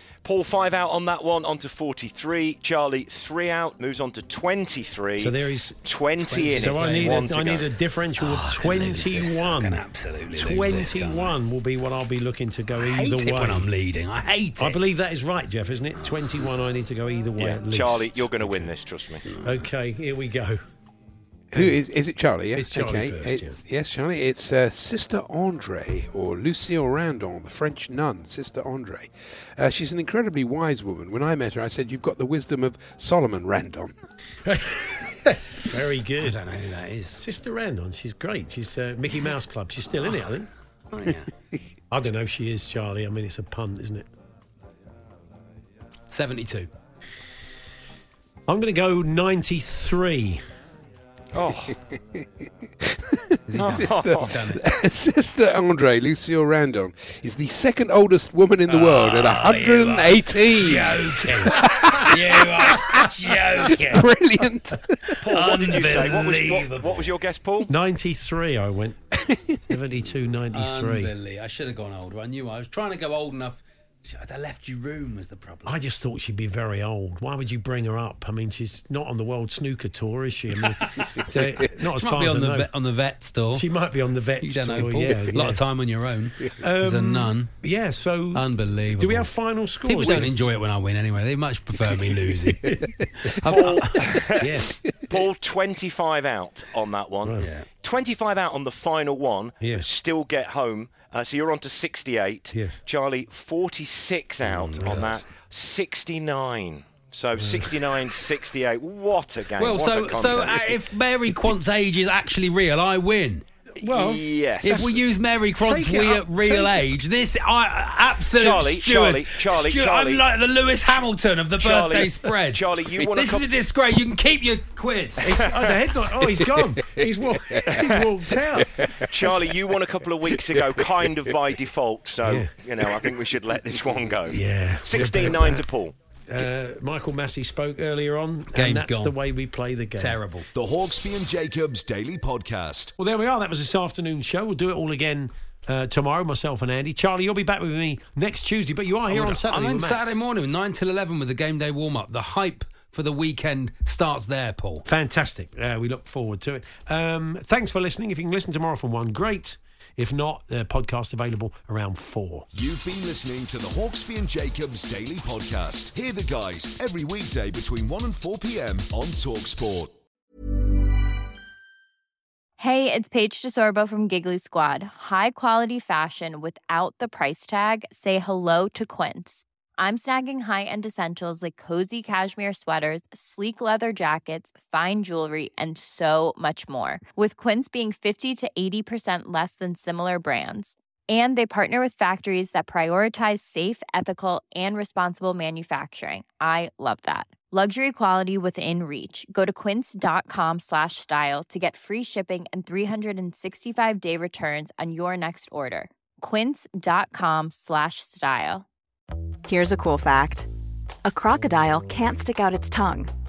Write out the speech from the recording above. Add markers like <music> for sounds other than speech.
Paul, five out on that one, on to 43. Charlie, three out, moves on to 23. So there is 20, in it. So I need one a, to I go. need a differential Oh, of I can lose this. I 21. can absolutely lose this, can't I? 21 will be what I'll be looking to go I hate either it way. when I'm leading. I hate it. I believe that is right, Jeff, isn't it? 21 I need to go either way Yeah, at least. Charlie, you're going to win this, trust me. Okay, here we go. Who is, is it Charlie? Yes, It's Charlie okay. first, It- yeah. Yes, Charlie. It's uh, Sister Andre, or Lucille Randon, the French nun, Sister Andre. Uh, she's an incredibly wise woman. When I met her, I said, You've got the wisdom of Solomon Randon. Very good. I don't know who that is. Sister Randon, she's great. She's uh, Mickey Mouse Club. She's still in it, I think. Oh, yeah. I don't know if she is, Charlie. I mean, it's a punt, isn't it? Seventy-two. I'm going to go 93. Oh, Sister, <laughs> Sister Andre, Lucille Randon, is the second oldest woman in the world at 118. Joking. you <laughs> are <laughs> joking. Brilliant. Paul, what did you say? What was, what, what was your guess, Paul? 93, I <laughs> went. 72, 93. Unbelievable. I should have gone older. I knew I was trying to go old enough I left you room was the problem. I just thought she'd be very old. Why would you bring her up? I mean, she's not on the World Snooker Tour, is she? I <laughs> mean, so, not as She might far be as on I the know. vet- on the vet store. She might be on the vet You don't know, store. Paul. Yeah, A lot of time on your own. As a nun. Yeah, so unbelievable. Do we have final scores? People don't enjoy it when I win anyway. They much prefer <laughs> me losing. <laughs> Paul, Paul, 25 out on that one. 25 out on the final one. Yeah. Still get home. Uh, so you're on to 68. Yes. Charlie, 46 out on that. 69. So 69, 68. What a game. Well, what so a so uh, contest. if Mary Quant's age is actually real, I win. Well, Yes. If we use Mary Quant's Take it wee- up, real take it- age, this I absolute Charlie, steward. Charlie, Charlie, Steward, Charlie. I'm like the Lewis Hamilton of the Charlie, birthday spread. Charlie, you wanna This com- is a disgrace. You can keep your <laughs> quiz. It's- <laughs> oh, the head nod- oh, he's gone. He's wa- <laughs> he's walked out. Charlie, you won a couple of weeks ago, kind of by default. So, you know, I think we should let this one go. Yeah. 16 9 to Paul. Uh, Michael Massey spoke earlier on, Game's and that's gone. the way we play the game. The Hawksby and Jacobs Daily Podcast. Well, there we are. That was this afternoon's show. We'll do it all again uh, tomorrow, myself and Andy. Charlie, you'll be back with me next Tuesday, but you Oh, are here I'm on gonna- Saturday. I'm in with Max. Saturday morning, nine till eleven, with the game day warm up. The hype for the weekend starts there, Paul. Fantastic. Uh, we look forward to it. Um, thanks for listening. If you can listen tomorrow from one, great. If not, the podcast available around four. You've been listening to the Hawksby and Jacobs Daily Podcast. Hear the guys every weekday between 1 and 4 p.m. on Talksport. Hey, it's Paige DeSorbo from Giggly Squad. High quality fashion without the price tag. Say hello to Quince. I'm snagging high-end essentials like cozy cashmere sweaters, sleek leather jackets, fine jewelry, and so much more. With Quince being 50 to 80% less than similar brands. And they partner with factories that prioritize safe, ethical, and responsible manufacturing. I love that. Luxury quality within reach. Go to quince.com slash style to get free shipping and 365 day returns on your next order. Quince.com slash style. Here's a cool fact a crocodile can't stick out its tongue.